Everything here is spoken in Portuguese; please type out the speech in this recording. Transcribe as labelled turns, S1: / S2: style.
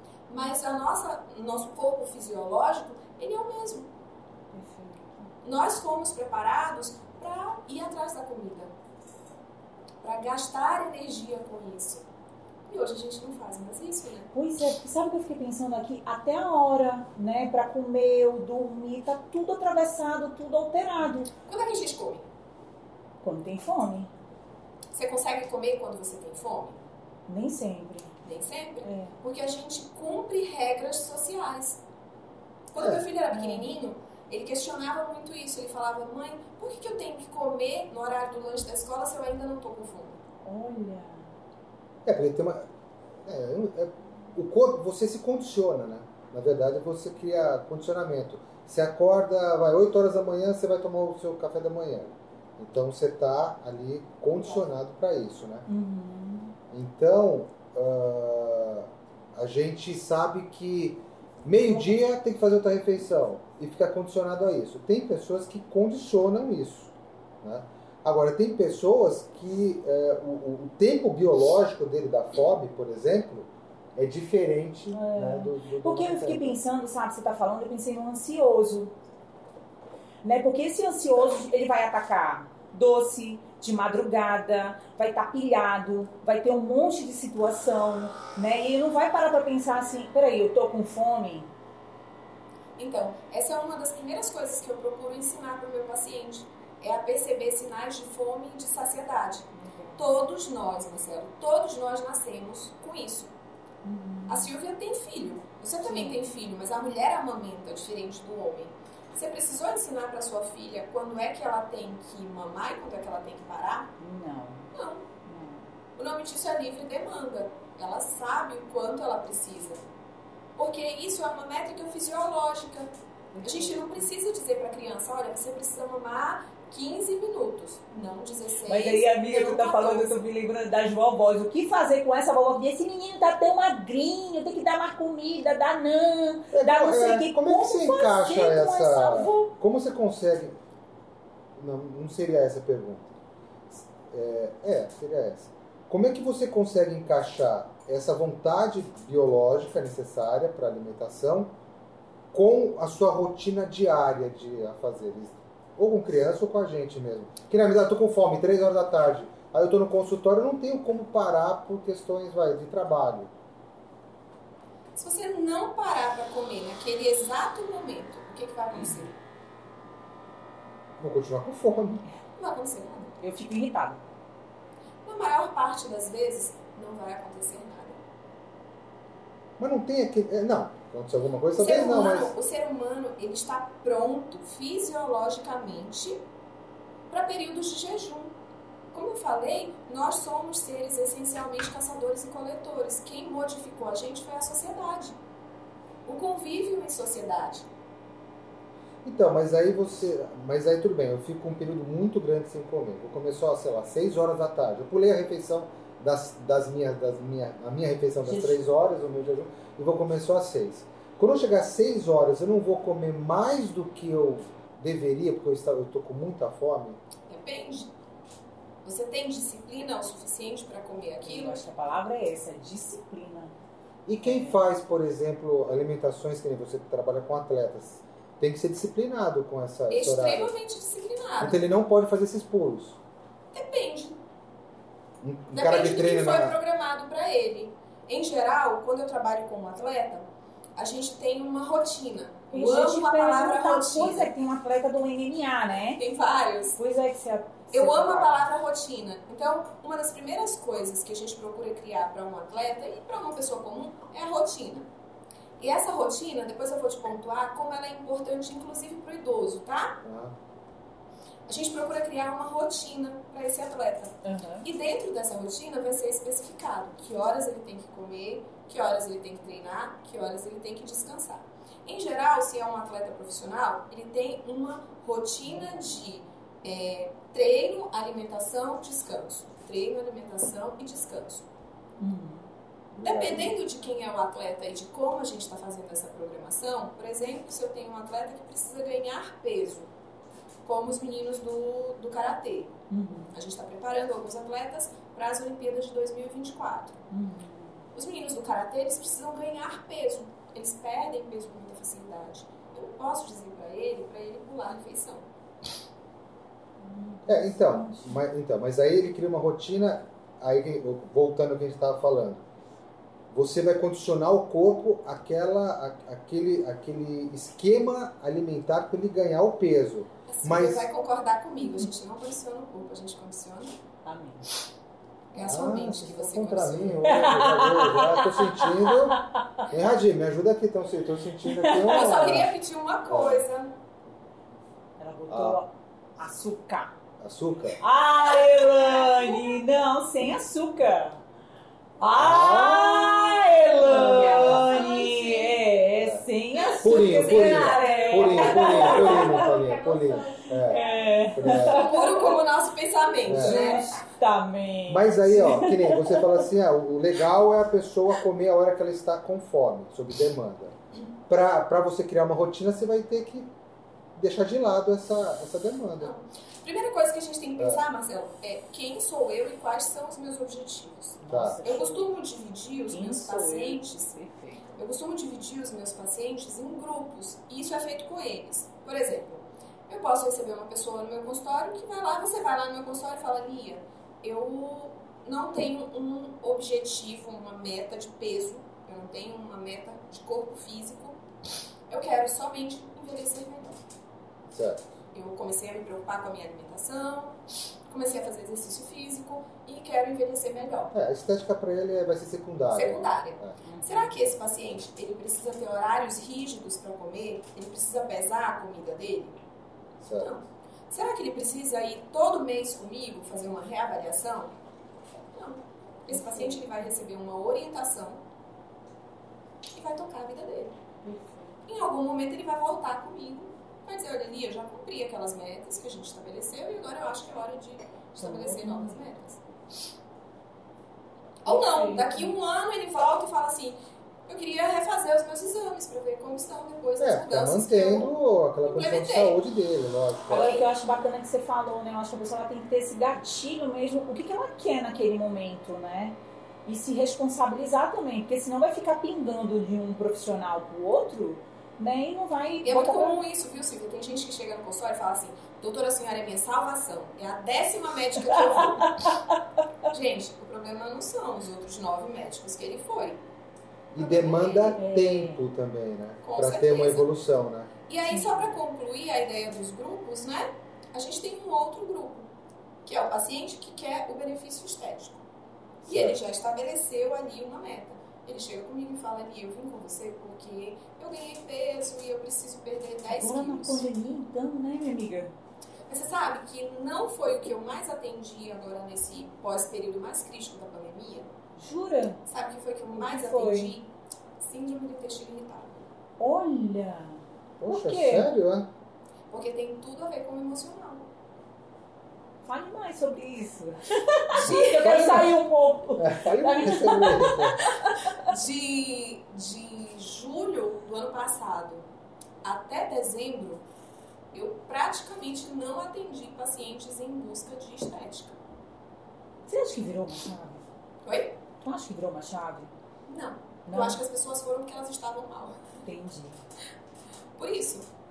S1: Mas a nossa, o nosso corpo fisiológico, ele é o mesmo. Nós fomos preparados para ir atrás da comida, para gastar energia com isso. E hoje a gente não faz mais isso, né?
S2: Pois é, sabe o que eu fiquei pensando aqui? Até a hora, né, para comer ou dormir, tá tudo atravessado, tudo alterado.
S1: Quando é que a gente come?
S2: Quando tem fome,
S1: Você consegue comer quando você tem fome?
S2: nem sempre.
S1: Nem sempre.
S2: É.
S1: Porque a gente cumpre regras sociais. Quando
S3: É.
S1: meu filho era pequenininho, ele questionava muito isso. Ele falava, mãe, por que, que eu tenho que comer no horário do lanche da escola se eu ainda não tô com fome?
S2: Olha.
S3: É, porque tem uma. é, eu- é- o corpo, você se condiciona, né? Na verdade, você cria condicionamento. Você acorda, vai 8 horas da manhã, você vai tomar o seu café da manhã. Então você tá ali condicionado para isso, né?
S2: Uhum.
S3: Então, ah, a gente sabe que meio-dia tem que fazer outra refeição e fica condicionado a isso. Tem pessoas que condicionam isso. né? Agora, tem pessoas que eh, o, o- o tempo biológico dele da fome, por exemplo, é diferente né, do, do- do
S2: Porque eu
S3: nosso
S2: fiquei
S3: tempo.
S2: pensando, sabe, você tá falando, eu pensei no ansioso. Né? Porque esse ansioso, ele vai atacar doce, de madrugada, vai estar pilhado, vai ter um monte de situação, né? E ele não vai parar pra pensar assim, peraí, eu tô com fome?
S1: Então, essa é uma das primeiras coisas que eu procuro ensinar para o meu paciente. É a perceber sinais de fome e de saciedade. Todos nós, Marcelo, todos nós nascemos com isso. A Silvia tem filho. Você também
S2: Sim.
S1: tem filho, mas a mulher amamenta diferente do homem. Você precisou ensinar para sua filha quando é que ela tem que mamar e quando é que ela tem que parar?
S2: Não.
S1: Não.
S2: não.
S1: O nome disso é livre demanda. Ela sabe o quanto ela precisa. Porque isso é uma métrica fisiológica. A gente não precisa dizer para a criança, olha, você precisa mamar 15 minutos, não 16.
S2: Mas aí, amiga, tu tá
S1: não
S2: falando, eu
S1: 14.
S2: tô me lembrando das vovós. O que fazer com essa vovó? Porque Esse menino tá tão magrinho, tem que dar mais comida, dar não,
S3: É,
S2: dar não
S3: é,
S2: sei o que.
S3: Como é que você encaixa
S2: fazer com
S3: essa
S2: vovó?
S3: Como você consegue. Não, não seria essa a pergunta. É, é, seria essa. Como é que você consegue encaixar essa vontade biológica necessária para a alimentação com a sua rotina diária de afazeres? Ou com criança ou com a gente mesmo. Que na verdade eu tô com fome, três horas da tarde. Aí eu tô no consultório, eu não tenho como parar por questões vai, de trabalho.
S1: Se você não parar para comer naquele exato momento, o que, que vai acontecer?
S3: Vou continuar com fome.
S1: Não vai acontecer nada.
S2: Eu fico irritada.
S1: Na maior parte das vezes, não vai acontecer nada.
S3: Mas não tem aquele. é, Não, aconteceu alguma
S1: O
S3: coisa,
S1: ser,
S3: talvez
S1: humano,
S3: não, mas.
S1: o ser humano, ele está pronto fisiologicamente para períodos de jejum. Como eu falei, nós somos seres essencialmente caçadores e coletores. Quem modificou a gente foi a sociedade. o convívio em sociedade.
S3: Então, mas aí você. Mas aí tudo bem, eu fico um período muito grande sem comer. Vou comer só, sei lá, 6 horas da tarde. Eu pulei a refeição das, das minhas. Das minha, a minha refeição das
S2: Jejum.
S3: 3 horas, o meu jejum, e vou comer só às 6. Quando eu chegar às 6 horas, eu não vou comer mais do que eu deveria, porque eu estou eu tô com muita fome.
S1: Depende. Você tem disciplina o suficiente para comer
S2: Eu
S1: aquilo?
S2: acho que a palavra é essa, disciplina.
S3: E quem faz, por exemplo, alimentações que nem você que trabalha com atletas, tem que ser disciplinado com essa esse horário.
S1: Extremamente disciplinado.
S3: Então ele não pode fazer esses pulos.
S2: Então,
S1: Depende.
S3: Um, um cara
S1: Depende
S3: que
S1: do que
S3: treina
S1: foi
S2: né?
S3: na...
S1: programado para ele. Em geral, quando eu trabalho com um atleta, a gente tem uma rotina.
S2: E
S1: Eu amo a palavra
S2: perguntar, Pois
S1: rotina.
S2: é, que tem um atleta do MMA, né?
S1: Tem vários.
S2: Pois é que você.
S1: Eu
S2: você
S1: amo a
S2: fala.
S1: palavra rotina. Então, uma das primeiras coisas que a gente procura criar para um atleta e para uma pessoa comum é a rotina. E essa rotina, depois eu vou te pontuar como ela é importante, inclusive para o idoso, tá?
S3: Ah,
S1: A gente procura criar uma rotina para esse atleta.
S2: Aham.
S1: E dentro dessa rotina vai ser especificado que horas ele tem que comer, que horas ele tem que treinar, que horas ele tem que descansar. Em geral, se é um atleta profissional, ele tem uma rotina de eh, treino, alimentação, descanso. Treino, alimentação e descanso.
S2: Uhum.
S1: Dependendo de quem é o atleta e de como a gente está fazendo essa programação, por exemplo, se eu tenho um atleta que precisa ganhar peso, como os meninos do, do karatê,
S2: Uhum.
S1: a gente está preparando alguns atletas para as Olimpíadas de 2024.
S2: Uhum.
S1: Os meninos do karatê eles precisam ganhar peso. Eles perdem peso com muita facilidade. Eu não posso dizer para ele para ele pular a refeição.
S3: É, então mas, então, mas aí ele cria uma rotina, aí que- voltando ao que a gente estava falando. Você vai condicionar o corpo àquela, à- àquele, àquele esquema alimentar para ele ganhar o peso.
S1: Assim,
S3: Mas-
S1: Você vai concordar comigo. A gente não condiciona o corpo, a gente condiciona.
S2: Amém.
S1: É a sua mente que
S3: vocês
S1: você
S3: estão Ah, contra
S1: condiciona.
S3: mim hoje, já estou sentindo. Hein, Radir, me ajuda aqui, então, estou sentindo aqui um uma...
S1: Eu só queria pedir uma coisa.
S2: Ela botou
S3: Ah.
S2: açúcar.
S3: Açúcar?
S2: Ai, Ah, Elane! Não, sem açúcar. Ai, Elane! É, é sem açúcar.
S3: Purinho,
S2: sem
S3: purinho,
S2: areia.
S3: Pulinho, pulinho, pulinho, pulinho, pulinho. É,
S2: É,
S3: pulinho.
S1: Um Puro como o nosso pensamento,
S3: É.
S1: né?
S2: justamente.
S3: Mas aí, ó, que nem você fala assim, ah, o legal é a pessoa comer a hora que ela está com fome, sob demanda. Pra, pra você criar uma rotina, você vai ter que deixar de lado essa, essa demanda.
S1: Primeira coisa que a gente tem que pensar, Marcelo, é quem sou eu e quais são os meus objetivos.
S3: tá.
S2: Nossa,
S1: Eu costumo dividir os
S2: Quem
S1: meus
S2: sou eu?
S1: pacientes
S2: Perfeito.
S1: Eu costumo dividir os meus pacientes em grupos e isso é feito com eles. Por exemplo, eu posso receber uma pessoa no meu consultório que vai lá, você vai lá no meu consultório e fala, Lia, eu não tenho um objetivo, uma meta de peso, eu não tenho uma meta de corpo físico, eu quero somente envelhecer melhor.
S3: Certo.
S1: Eu comecei a me preocupar com a minha alimentação, comecei a fazer exercício físico e quero envelhecer melhor.
S3: É, a estética pra ele é- vai ser secundária.
S1: Secundária.
S2: Uhum.
S1: Será que esse paciente ele precisa ter horários rígidos para comer? Ele precisa pesar a comida dele?
S3: Certo.
S1: Não. Será que ele precisa ir todo mês comigo fazer uma reavaliação? Não. Esse paciente ele vai receber uma orientação e vai tocar a vida dele. Em algum momento ele vai voltar comigo, vai dizer, olha ali, eu já cumpri aquelas metas que a gente estabeleceu e agora eu acho que é hora de estabelecer
S3: Uhum.
S1: novas metas. Ou não, daqui um ano ele volta e fala assim, eu queria refazer os meus exames para ver como estão depois das
S3: É, tá
S1: mudanças. que eu-
S3: mantendo aquela condição de
S1: implementei.
S3: saúde dele, lógico.
S2: Agora, o que eu acho bacana que você falou, né? Eu acho que a pessoa ela tem que ter esse gatilho mesmo, o que, que ela quer naquele momento, né? E se responsabilizar também, porque senão vai ficar pingando de um profissional pro outro, né? E não vai.
S1: E é muito
S2: botar pra-
S1: comum isso, viu, Silvia? Tem gente que chega no consultório e fala assim, doutora, a senhora é minha salvação. É a décima médica que eu vou. gente, o problema não são os outros nove médicos que ele foi.
S3: E demanda
S2: É.
S3: tempo também, né?
S1: Com
S3: pra ter uma
S1: certeza.
S3: evolução, né?
S1: E aí, só para concluir a ideia dos grupos, né? A gente tem um outro grupo, que é o paciente que quer o benefício estético. E ele já estabeleceu ali uma meta. Ele chega comigo e fala ali, eu vim com você porque eu ganhei peso e eu preciso perder 10
S2: Agora na
S1: quilos.
S2: pandemia, então, né, minha amiga?
S1: Mas você sabe que não foi o que eu mais atendi agora nesse pós-período mais crítico da pandemia?
S2: Jura?
S1: Sabe o que foi que eu mais
S2: que foi?
S1: atendi? Síndrome do intestino irritável.
S2: Olha!
S3: Poxa,
S2: Por quê?
S3: sério, é?
S1: Porque tem tudo a ver com o emocional.
S2: Fale mais sobre isso. Eu quero sair um pouco.
S3: É, fale mais sobre isso.
S1: De, de julho do ano passado até dezembro, eu praticamente não atendi pacientes em busca de estética.
S2: Você acha que virou uma chave?
S1: Oi?
S2: Tu acha que virou uma chave?
S1: Não.
S2: Não,
S1: Eu acho que as pessoas foram porque elas estavam mal.
S2: entendi.
S1: Por isso,